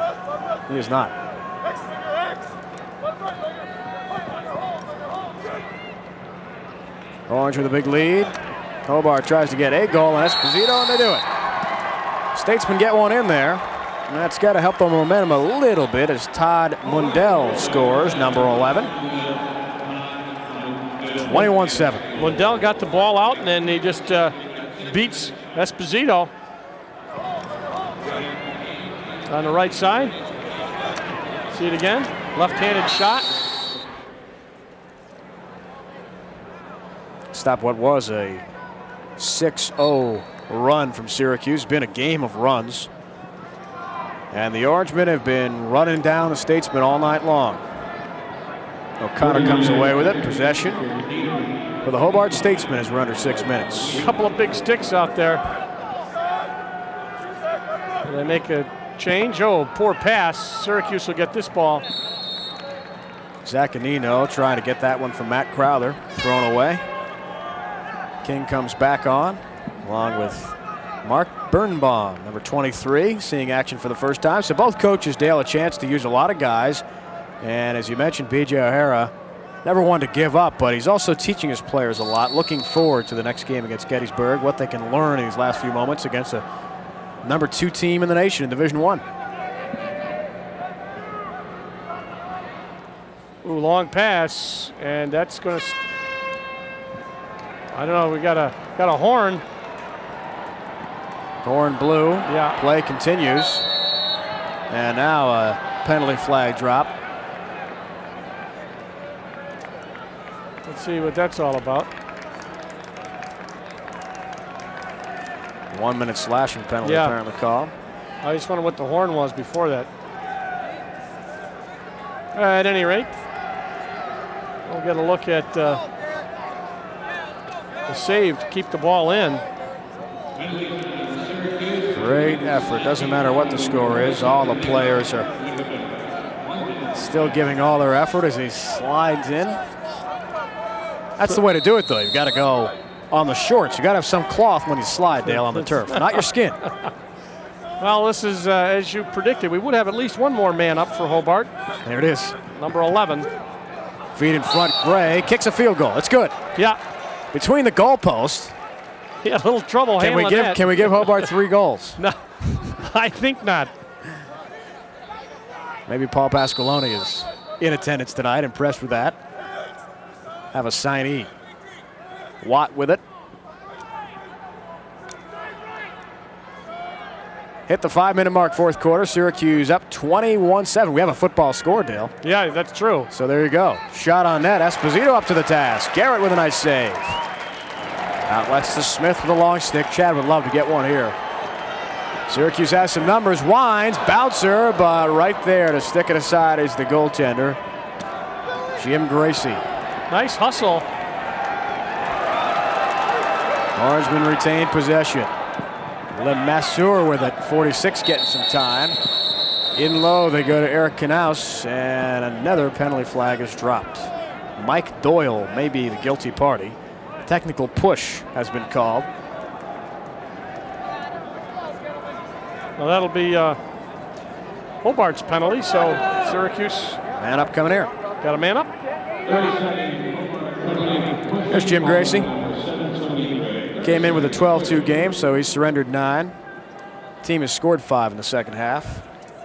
He is not. Orange with a big lead. Hobart tries to get a goal and Esposito, and they do it. Statesmen get one in there. And that's got to help the momentum a little bit as Todd Mundell scores, number 11. 21-7. Mundell got the ball out, and then he just uh, beats Esposito on the right side. See it again. Left-handed shot. Stop what was a 6-0 run from Syracuse. Been a game of runs. And the Orangemen have been running down the Statesmen all night long. O'Connor comes away with it. Possession for the Hobart Statesmen as we're under six minutes. A couple of big sticks out there. And they make a change. Oh, poor pass. Syracuse will get this ball. Zaccanino trying to get that one from Matt Crowther. Thrown away. King comes back on along with Mark Birnbaum, number 23, seeing action for the first time. So both coaches, Dale, a chance to use a lot of guys. And as you mentioned, B.J. O'Hara, never one to give up, but he's also teaching his players a lot, looking forward to the next game against Gettysburg, what they can learn in these last few moments against a number two team in the nation in Division One. Ooh, long pass, and that's going to. I don't know. We got a got a horn. Horn blew. Yeah. Play continues, and now a penalty flag drop. Let's see what that's all about. One minute slashing penalty Yeah. apparently called. I just wonder what the horn was before that. At any rate, we'll get a look at uh, the save to keep the ball in. Great effort. Doesn't matter what the score is. All the players are still giving all their effort as he slides in. That's the way to do it, though. You've got to go on the shorts. You've got to have some cloth when you slide, Dale, on the turf, not your skin. Well, this is, uh, as you predicted, we would have at least one more man up for Hobart. There it is. Number 11. Feet in front. Gray kicks a field goal. It's good. Yeah, Between the goalposts, he had a little trouble can we give that. can we give Hobart three goals? No, I think not. Maybe Paul Pasqualoni is in attendance tonight. Impressed with that. Have a signee. Watt with it. Hit the five minute mark, fourth quarter. Syracuse up 21 7. We have a football score, Dale. Yeah, that's true. So there you go. Shot on net. Esposito up to the task. Garrett with a nice save. Outlets to Smith with a long stick. Chad would love to get one here. Syracuse has some numbers. Wines, bouncer, but right there to stick it aside is the goaltender, Jim Gracie. Nice hustle. Orangeman retained possession. Lemassoure with it, 46 getting some time. In low, they go to Eric Knaus, and another penalty flag is dropped. Mike Doyle may be the guilty party. Technical push has been called. Well, that'll be uh, Hobart's penalty, so Syracuse. Man up coming here. Got a man up. There's Jim Gracie. Came in with a 12-2 game, so he surrendered nine. Team has scored five in the second half.